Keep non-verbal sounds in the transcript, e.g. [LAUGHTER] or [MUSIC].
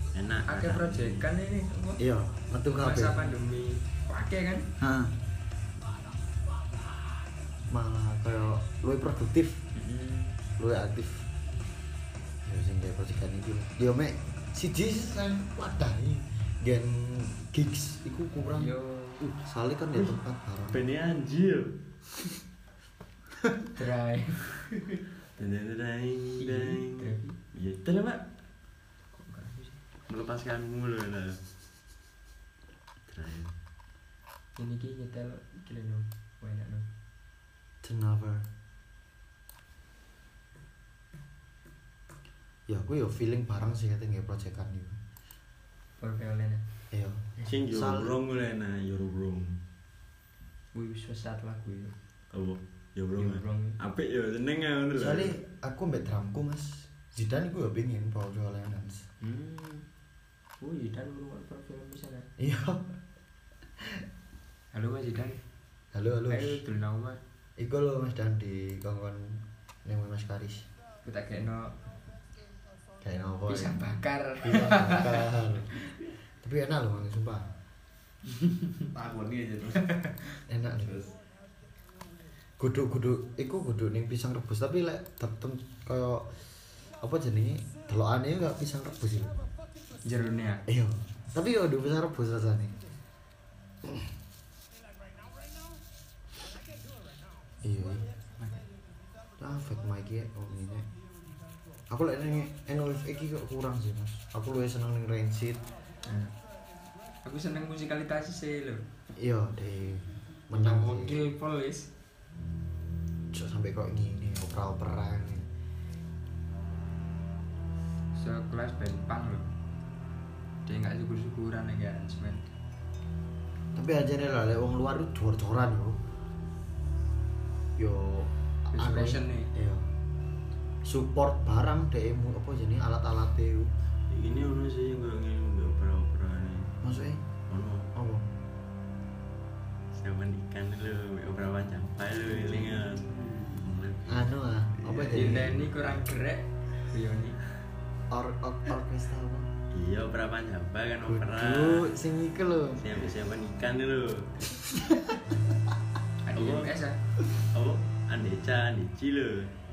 enak akeh kan? project kan ini apa? Iya, metu kabeh. Masa pandemi. Pakai kan? Hah. Malah kayak luwih produktif. Mm-mm. luwih aktif ya sing kayak percikan itu ya mek siji sing wadahi gen gigs iku kurang Yo. uh soalnya kan ya tempat barang Benny anjir Drive. deng deng deng deng ya terus pak melepaskanmu loh lah Terakhir. Ini ki nyetel gila no. Wae enak no. jenapa ya aku yo feeling barang sih katanya kayak proyekan itu For Violena. iya Sing yo Soal- brong mulai nah yo brong. Wih wis sesat lagu itu. Apa? Yo brong. Yo eh. eh? brong. Apik yo seneng ya ngono lho. soalnya aku mbak drumku mas Zidane gue pengen bawa jualan dance Hmm. Oh Zidan ngurungan per film di sana. iya Halo Mas Zidan. halo halo Ayo dulu nang omah. iku lo mas Dandi kawan yang mas Karis Kita kena kayak ngopo ya. pisang bakar. [LAUGHS] Iya, bakar. tapi enak loh Mang, sumpah Takoni aja terus. enak terus guduk-guduk iku guduk ning pisang rebus tapi lek tetem kaya apa jenenge delokane gak pisang rebus itu Jerone ya. iya tapi yo duwe pisang rebus rasane iya Lafet Mike ya, oh ini Aku lek neng NOF iki kok kurang sih mas. Aku lebih seneng neng Rancid, Nah. Aku seneng musikalitas sih lho. iya deh. Nang Menang sih. model polis. Cuk sampai kok gini operal perang Sekelas band punk lho. Dia nggak syukur-syukuran ya kan, cuman tapi aja nih lah lek wong luar itu jor-joran yo yo Wis aneh. passion nih. Iya. support barang demo apa jenis alat-alat itu Ini ono sih yang gue ngene yo opera-opera ini. maksudnya Ono apa sama ikan lho, mbak opera panjang. Ayo elingan. anu lah apa Dinda jadi ini kurang gerak. Guyoni. or or orkestra apa Iya opera panjang kan opera. Kudu sing iku lho Siapa siapa ikan lho. Ada Apa? UMS ya. Apa? Oh, Andeca, Andeci lho.